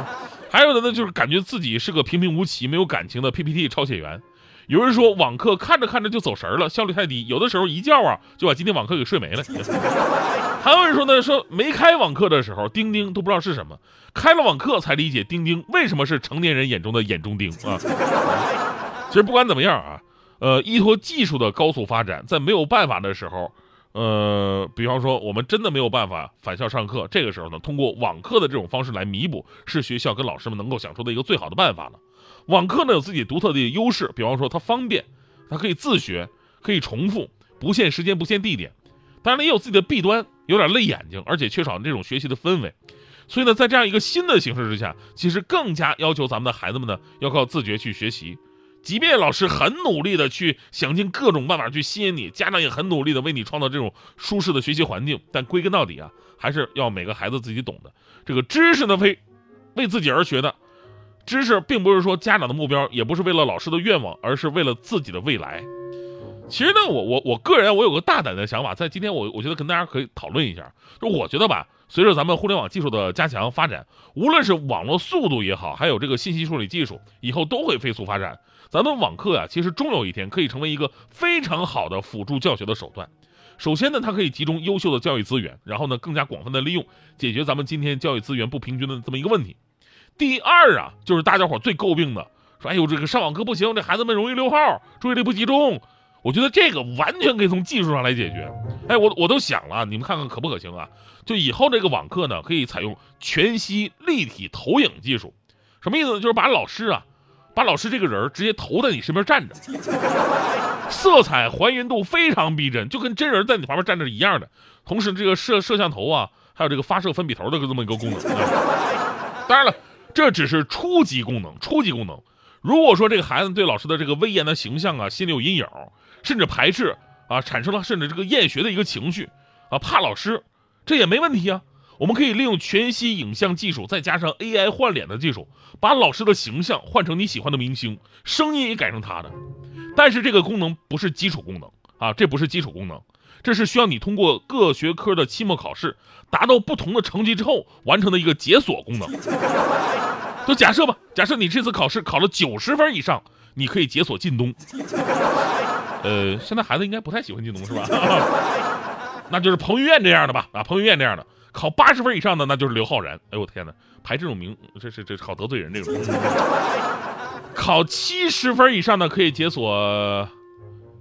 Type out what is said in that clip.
还有的呢就是感觉自己是个平平无奇、没有感情的 PPT 抄写员，有人说网课看着看着就走神了，效率太低，有的时候一觉啊就把今天网课给睡没了。还有人说呢，说没开网课的时候，钉钉都不知道是什么，开了网课才理解钉钉为什么是成年人眼中的眼中钉啊。其实不管怎么样啊，呃，依托技术的高速发展，在没有办法的时候，呃，比方说我们真的没有办法返校上课，这个时候呢，通过网课的这种方式来弥补，是学校跟老师们能够想出的一个最好的办法了。网课呢有自己独特的优势，比方说它方便，它可以自学，可以重复，不限时间，不限地点。当然了，也有自己的弊端，有点累眼睛，而且缺少那种学习的氛围。所以呢，在这样一个新的形式之下，其实更加要求咱们的孩子们呢，要靠自觉去学习。即便老师很努力的去想尽各种办法去吸引你，家长也很努力的为你创造这种舒适的学习环境，但归根到底啊，还是要每个孩子自己懂的。这个知识呢，为为自己而学的。知识并不是说家长的目标，也不是为了老师的愿望，而是为了自己的未来。其实呢，我我我个人我有个大胆的想法，在今天我我觉得跟大家可以讨论一下。就我觉得吧，随着咱们互联网技术的加强发展，无论是网络速度也好，还有这个信息处理技术，以后都会飞速发展。咱们网课啊，其实终有一天可以成为一个非常好的辅助教学的手段。首先呢，它可以集中优秀的教育资源，然后呢，更加广泛的利用，解决咱们今天教育资源不平均的这么一个问题。第二啊，就是大家伙最诟病的，说哎呦这个上网课不行，这孩子们容易溜号，注意力不集中。我觉得这个完全可以从技术上来解决。哎，我我都想了，你们看看可不可行啊？就以后这个网课呢，可以采用全息立体投影技术，什么意思呢？就是把老师啊，把老师这个人直接投在你身边站着，色彩还原度非常逼真，就跟真人在你旁边站着一样的。同时，这个摄摄像头啊，还有这个发射分笔头的这么一个功能。当然了。这只是初级功能，初级功能。如果说这个孩子对老师的这个威严的形象啊，心里有阴影，甚至排斥啊，产生了甚至这个厌学的一个情绪啊，怕老师，这也没问题啊。我们可以利用全息影像技术，再加上 AI 换脸的技术，把老师的形象换成你喜欢的明星，声音也改成他的。但是这个功能不是基础功能啊，这不是基础功能，这是需要你通过各学科的期末考试，达到不同的成绩之后完成的一个解锁功能。就假设吧，假设你这次考试考了九十分以上，你可以解锁靳东。呃，现在孩子应该不太喜欢靳东是吧？那就是彭于晏这样的吧？啊，彭于晏这样的，考八十分以上的那就是刘昊然。哎呦我天哪，排这种名，这是这好得罪人这种。考七十分以上的可以解锁，